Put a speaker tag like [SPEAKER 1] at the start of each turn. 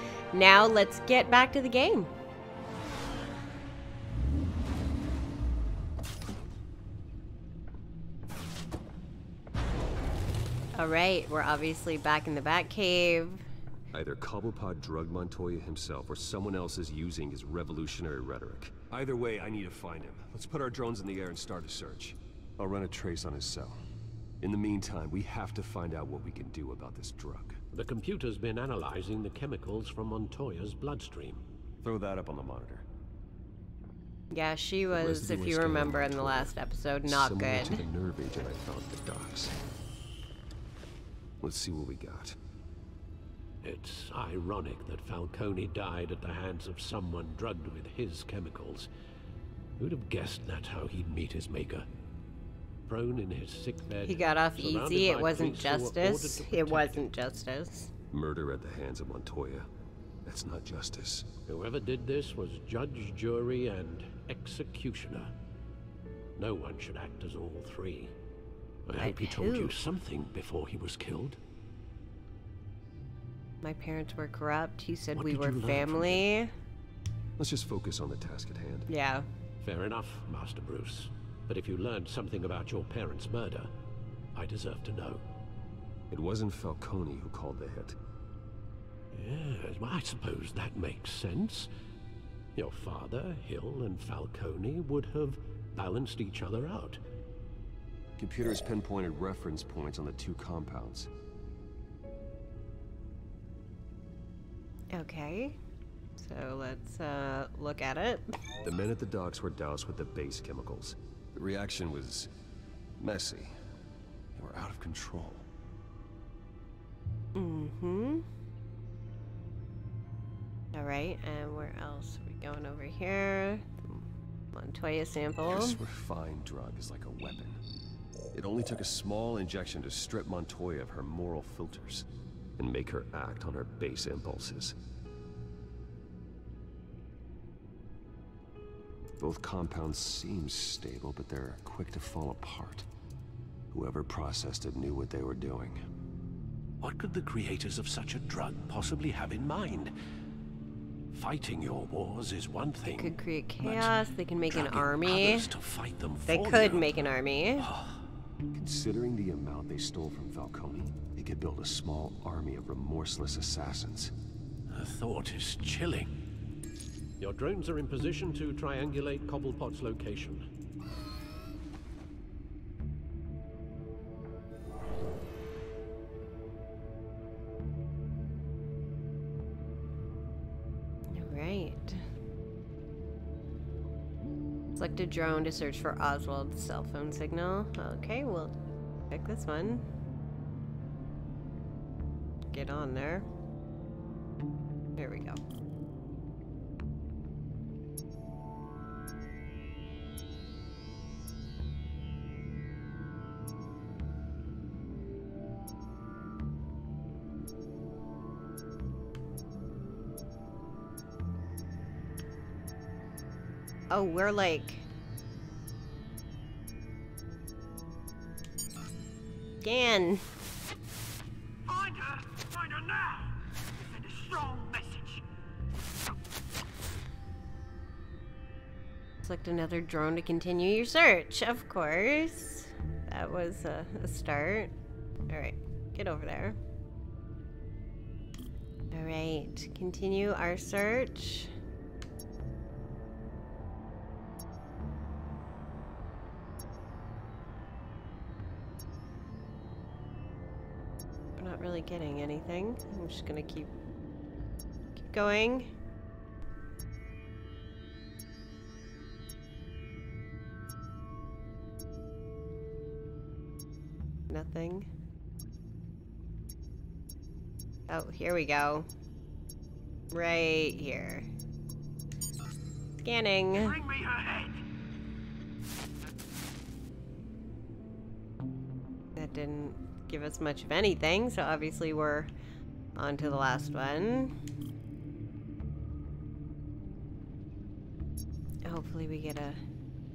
[SPEAKER 1] Now let's get back to the game. All right, we're obviously back in the Batcave.
[SPEAKER 2] Either Cobblepot drugged Montoya himself or someone else is using his revolutionary rhetoric. Either way, I need to find him. Let's put our drones in the air and start a search. I'll run a trace on his cell. In the meantime, we have to find out what we can do about this drug.
[SPEAKER 3] The computer's been analyzing the chemicals from Montoya's bloodstream.
[SPEAKER 2] Throw that up on the monitor.
[SPEAKER 1] Yeah, she was, if you remember in the last episode, not
[SPEAKER 2] Similar
[SPEAKER 1] good.
[SPEAKER 2] to the nerve agent I found at the docks. Let's see what we got.
[SPEAKER 3] It's ironic that Falcone died at the hands of someone drugged with his chemicals. Who'd have guessed that's how he'd meet his maker? Prone in his sick bed.
[SPEAKER 1] He got off easy. It wasn't
[SPEAKER 3] police who were
[SPEAKER 1] justice. It wasn't justice.
[SPEAKER 2] Murder at the hands of Montoya. That's not justice.
[SPEAKER 3] Whoever did this was judge, jury, and executioner. No one should act as all three. I
[SPEAKER 1] Like
[SPEAKER 3] hope he told
[SPEAKER 1] who?
[SPEAKER 3] you something before he was killed.
[SPEAKER 1] My parents were corrupt. He said
[SPEAKER 3] What
[SPEAKER 1] we were
[SPEAKER 3] you learn from
[SPEAKER 1] family.
[SPEAKER 2] Let's just focus on the task at hand.
[SPEAKER 1] Yeah.
[SPEAKER 3] Fair enough, Master Bruce. But if you learned something about your parents' murder, I deserve to know.
[SPEAKER 2] It wasn't Falcone who called the hit.
[SPEAKER 3] Yes, well, I suppose that makes sense. Your father, Hill, and Falcone would have balanced each other out.
[SPEAKER 2] Computers pinpointed reference points on the two compounds.
[SPEAKER 1] Okay. So let's uh, look at it.
[SPEAKER 2] The men at the docks were doused with the base chemicals. The reaction was messy. They were out of control.
[SPEAKER 1] Mm-hmm. All right, and where else are we going over here? Montoya sample.
[SPEAKER 2] This refined drug is like a weapon. It only took a small injection to strip Montoya of her moral filters and make her act on her base impulses. Both compounds seem stable, but they're quick to fall apart. Whoever processed it knew what they were doing.
[SPEAKER 3] What could the creators of such a drug possibly have in mind? Fighting your wars is one thing.
[SPEAKER 1] They could create chaos. They can make an army.
[SPEAKER 3] to fight them
[SPEAKER 1] They
[SPEAKER 3] for
[SPEAKER 1] could
[SPEAKER 3] you.
[SPEAKER 1] make an army.
[SPEAKER 2] Considering the amount they stole from Falcone, they could build a small army of remorseless assassins.
[SPEAKER 3] The thought is chilling. Your drones are in position to triangulate Cobblepot's location.
[SPEAKER 1] All right. Select a drone to search for Oswald's cell phone signal. Okay, we'll pick this one. Get on there. There we go. Oh, we're like... Dan.
[SPEAKER 4] Find her! Find her now! Send a strong message.
[SPEAKER 1] Select another drone to continue your search. Of course. That was a, a start. Alright, get over there. Alright, continue our search. Not really getting anything. I'm just gonna keep keep going. Nothing. Oh, here we go. Right here. Scanning.
[SPEAKER 4] Bring me her head!
[SPEAKER 1] That didn't give us much of anything, so obviously we're on to the last one. Hopefully we get a